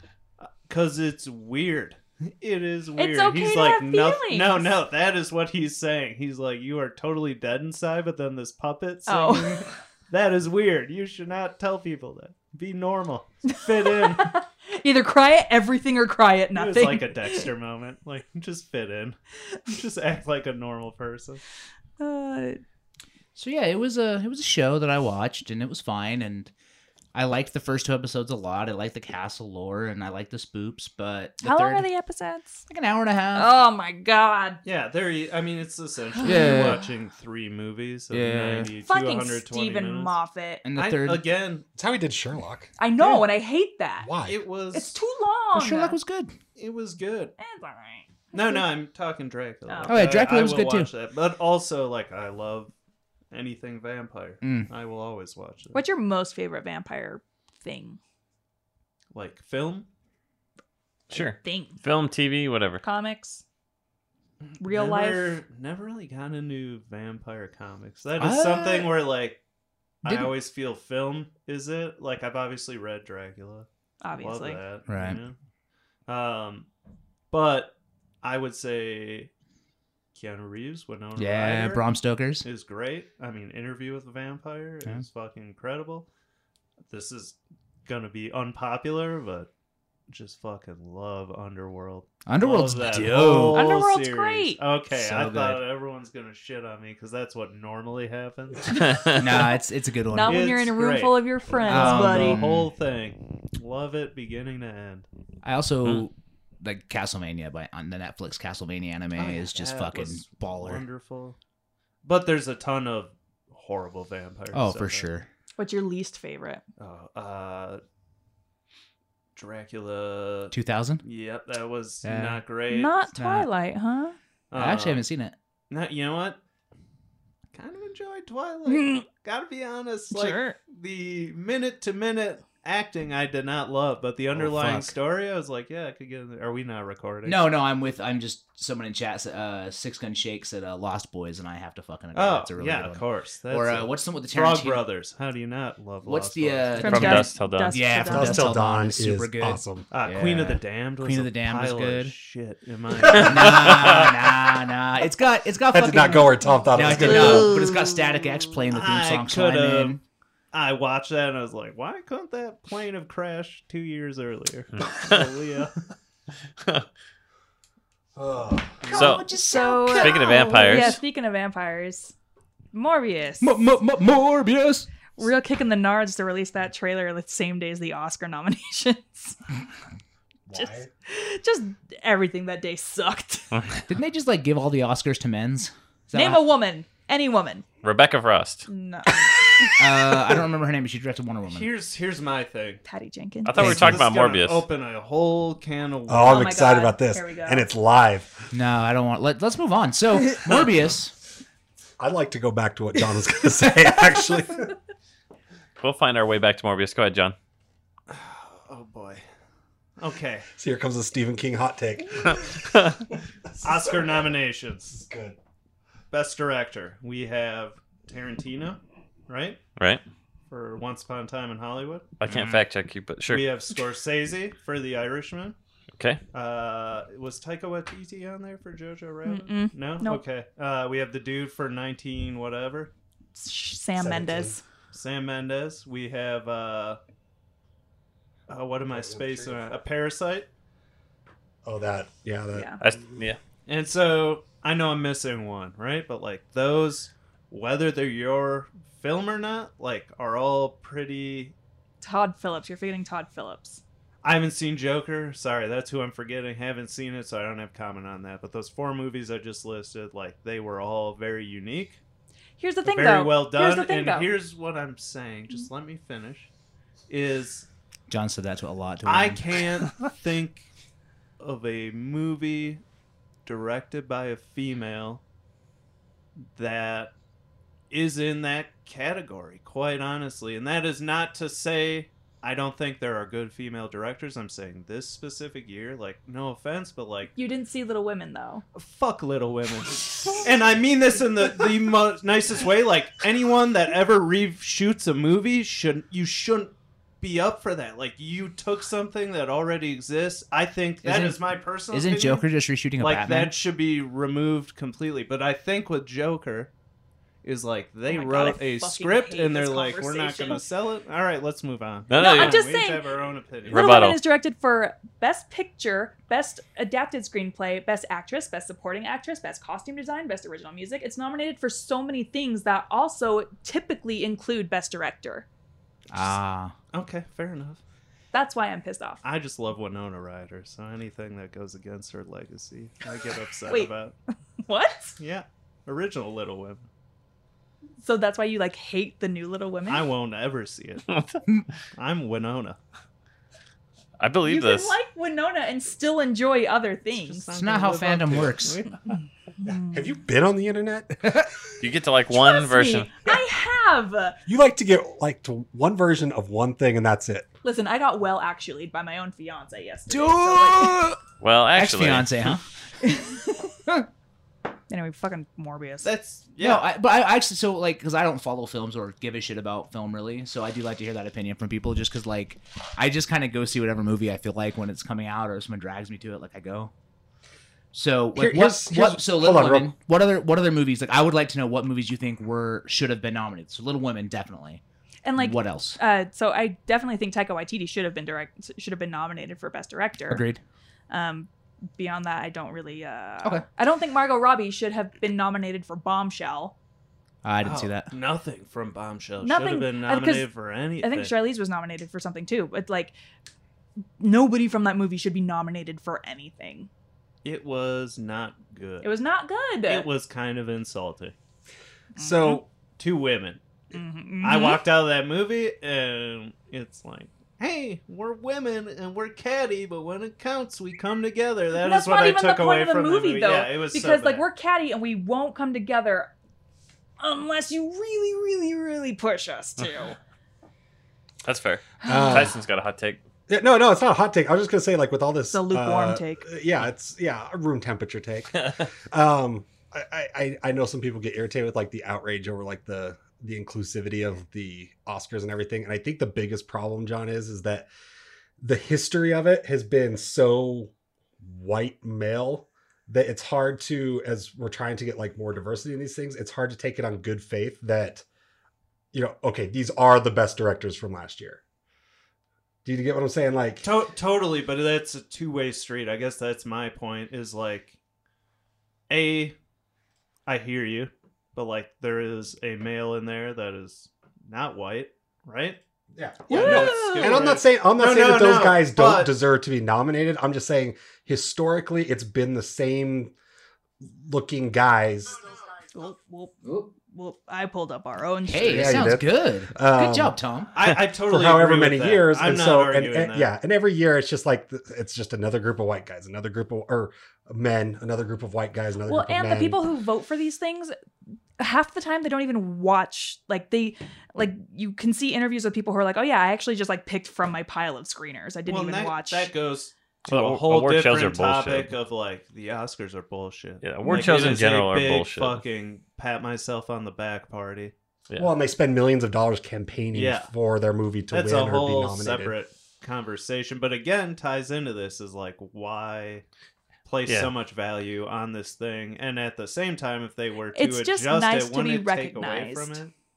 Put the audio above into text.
Cuz it's weird. It is weird. okay he's to like have "Noth- no, feelings." no, that is what he's saying. He's like, "You are totally dead inside, but then this puppet singing, Oh. that is weird. You should not tell people that. Be normal. Fit in." Either cry at everything or cry at It nothing. was like a Dexter moment. Like, just fit in. Just act like a normal person. Uh, So yeah, it was a it was a show that I watched and it was fine and I liked the first two episodes a lot. I liked the castle lore and I liked the spoops, but the How long third- are the episodes? Like an hour and a half. Oh my god. Yeah, there. You, I mean, it's essentially Yeah. you're watching three movies. Of Yeah. 90 to Fucking 120 Stephen minutes. Moffat. And the I- third, again, That's how he did Sherlock. I know, and I hate Uh, that. Why? it was It's too long. but Sherlock was good. it was good. It's all right. No, no, I'm talking Dracula. Oh. Oh, yeah, I- Dracula I was will good, too. watch That. But also, like, I love anything vampire. Mm. I will always watch it. What's your most favorite vampire thing? like film? Sure. Thing. Film, TV, whatever. Comics. Real never, life. Never really got into vampire comics. That is I something where like I Uh, didn't- always feel film is it? Like I've obviously read Dracula. Obviously. Love that. Right. you know? Um, but I would say Keanu Reeves, Winona Yeah, Ryder Bram Stoker's. is great. I mean, Interview with a Vampire Yeah. is fucking incredible. This is gonna be unpopular, but just fucking love Underworld. Underworld's Love that dope. whole Underworld's great. Okay, So I good. thought everyone's gonna shit on me because that's what normally happens. Oh. nah, it's it's a good one. Not when you're in It's a room great. full of your friends, Um, The buddy. whole thing, love it beginning to end. I also like Castlevania by on the Netflix Castlevania anime Oh, yeah, is just that fucking was baller. wonderful. But there's a ton of horrible vampires. Oh, out for there. sure. What's your least favorite? Oh, uh, Dracula. Two thousand. Yep, that was Yeah. not great. Not Nah. Twilight, huh? I actually Um, haven't seen it. Not, you know what? Kind of enjoyed Twilight. Gotta be honest. Like Mm. Sure. the minute to minute acting, I did not love, but the underlying Oh, fuck. story, I was like, yeah, I could get. In there. Are we not recording? No, no, I'm with. I'm just someone in chat. said, Uh, Six Gun Shakes at uh, Lost Boys, and I have to fucking. Agree. Oh, That's a really yeah, good one. of course. That's or uh, it. what's the one with the Frog Tarantino? Brothers? How do you not love? What's Lost the, uh, Boys? From Dusk Till Dawn. Yeah, to From Dust Dusk Till Till Dawn Dawn is is super good. awesome. Uh, Queen of the Yeah. Damned was Queen of a the Damned was pile good. Of shit, in my nah, opinion. nah, nah. It's got. It's got. That fucking, did not go where Tom thought No, it was it did going to not. go. But it's got Static X playing the theme I song. so I'm could've- in. I watched that and I was like, why couldn't that plane have crashed two years earlier? Aaliyah. Ugh. so, So Speaking of vampires. Yeah, speaking of vampires. Morbius. M- m- m- Morbius. Real kick in the nards to release that trailer the same day as the Oscar nominations. Why? Just- Just everything that day sucked. Didn't they just like give all the Oscars to men's? Is that Name what- a woman. Any woman. Rebecca Frost. No. uh, I don't remember her name, but she directed Wonder Woman. here's here's my thing. Patty Jenkins. I thought we were This talking This about is Morbius. gonna Open a whole can of. Oh, I'm Oh my excited God. about this. Here we go. And it's live. No, I don't want. Let, let's move on. So Morbius. I'd like to go back to what John was going to say, actually. We'll find our way back to Morbius. Go ahead, John. Oh boy. Okay, so here comes a Stephen King hot take. Oscar nominations. Good. Best director. We have Tarantino, right? Right? For Once Upon a Time in Hollywood. I can't fact check you, but sure. We have Scorsese for The Irishman. Okay. Uh, was Taika Waititi on there for Jojo Rabbit? Mm-mm. No. Nope. Okay. Uh, we have the dude for 19 whatever. Sh- Sam Seventeen. Mendes. Sam Mendes. We have uh, uh what am I spacing? on? A Parasite. Oh, that. Yeah, that. Yeah. I, yeah. And so I know I'm missing one, right? But like those, whether they're your film or not, like are all pretty. Todd Phillips. You're forgetting Todd Phillips. I haven't seen Joker. Sorry, that's who I'm forgetting. Haven't seen it, so I don't have comment on that. But those four movies I just listed, like they were all very unique, Here's the thing very though. well done. Here's the thing and though. Mm-hmm. here's what I'm saying. Just let me finish. Is John said that to a lot. To I women. can't think of a movie directed by a female that is in that category, quite honestly. And that is not to say I don't think there are good female directors. I'm saying this specific year, like, no offense, but like, you didn't see Little Women though. fuck Little Women. and I mean this in the, the mo- nicest way. Like, anyone that ever reshoots a movie, should you shouldn't be up for that. Like, you took something that already exists. I think that Isn't- is my personal Isn't opinion. Joker just reshooting a like Batman? that should be removed completely. But I think with Joker, is like they Oh my God, I wrote a fucking script hate and they're this like, we're not going conversation. to sell it. All right, let's move on. No, No, no, yeah. I'm just we each saying- have our own opinion. Little Rebuttal. Women is directed for Best Picture, Best Adapted Screenplay, Best Actress, Best Supporting Actress, Best Costume Design, Best Original Music. It's nominated for so many things that also typically include Best Director. Ah, Okay, fair enough. That's why I'm pissed off. I just love Winona Ryder, so anything that goes against her legacy, I get upset Wait. about. What? Yeah, original Little Women. So that's why you like hate the new Little Women? I won't ever see it. I'm Winona. I believe you this. can like Winona and still enjoy other Just things. Hmm. It's not gonna how live up fandom to it. works. Have you been on the internet? you get to like one Trust version. me, I have. You like to get like to one version of one thing and that's it. Listen, I got well actually by my own fiance yesterday. dude. so, like- Well, Ex actually, fiance, huh? anyway, fucking Morbius. That's Yeah, no, I, but I I actually so like because I don't follow films or give a shit about film really, so I do like to hear that opinion from people just because like I just kind of go see whatever movie I feel like when it's coming out or if someone drags me to it, like I go. So like, Here- what, here's- here's- what? So hold Little on, Women. real- What other what other movies? Like I would like to know what movies you think were should have been nominated. So Little Women definitely. and like what else? Uh, so I definitely think Taika Waititi should have been direct should have been nominated for best director. Agreed. Um, beyond that, I don't really. Uh, Okay. I don't think Margot Robbie should have been nominated for Bombshell. I didn't see that. Oh, Nothing from Bombshell should Nothing, have been uh, 'cause nominated for anything. I think Charlize was nominated for something too, but like nobody from that movie should be nominated for anything. it was not good. It was not good. It was kind of insulting. So Two women. Mhm, I mhm. walked out of that movie and it's like, hey, we're women and we're catty, but when it counts, we come together. That That's is what not I even the took point away of the from movie, the movie. though, yeah, it was so because like bad. we're catty and we won't come together unless you really, really, really push us to. that's fair. uh, Tyson's got a hot take. yeah, no, no, it's not a hot take. I was just gonna say like with all this Mm-hmm. It's a lukewarm uh, take. Yeah, it's yeah, a room temperature take. um I, I- I I know some people get irritated with like the outrage over like the the inclusivity of the Oscars and everything. And I think the biggest problem, John, is is that the history of it has been so white male that it's hard to as we're trying to get like more diversity in these things, it's hard to take it on good faith that you know, okay, these are the best directors from last year. Do you get what I'm saying? Like To- totally, but that's a two way street. I guess that's my point. Is like, a, I hear you, but like there is a male in there that is not white, right? yeah. Yeah, no, let's skip And I'm it. not saying I'm not No, saying no, that those no, guys don't but- deserve to be nominated. I'm just saying historically it's been the same looking guys. Whoop, whoop, whoop. I pulled up our own. Yeah, Hey, that you sounds did. good. um, good job, Tom. I, I totally for however agree with many that. years, I'm and not so and, arguing and- that. yeah, and every year it's just like th- it's just another group of white guys, another group of or men, another group of white guys, another Well, group of and men. the people who vote for these things, half the time they don't even watch. Like they, like you can see interviews with people who are like, "Oh yeah, I actually just like picked from my pile of screeners. I didn't well, even that, watch." That goes to Well, a whole award shows are different topic bullshit. of like the Oscars are bullshit. Yeah, award Like, shows it in is a general are big bullshit. Fucking pat myself on the back party. Yeah. Well, and they spend millions of dollars campaigning Yeah. for their movie to That's win a or be whole nominated. separate conversation, but again, ties into this is like why place Yeah. so much value on this thing, and at the same time, if they were to It's adjust just nice it, to be wouldn't it take away from recognized. it?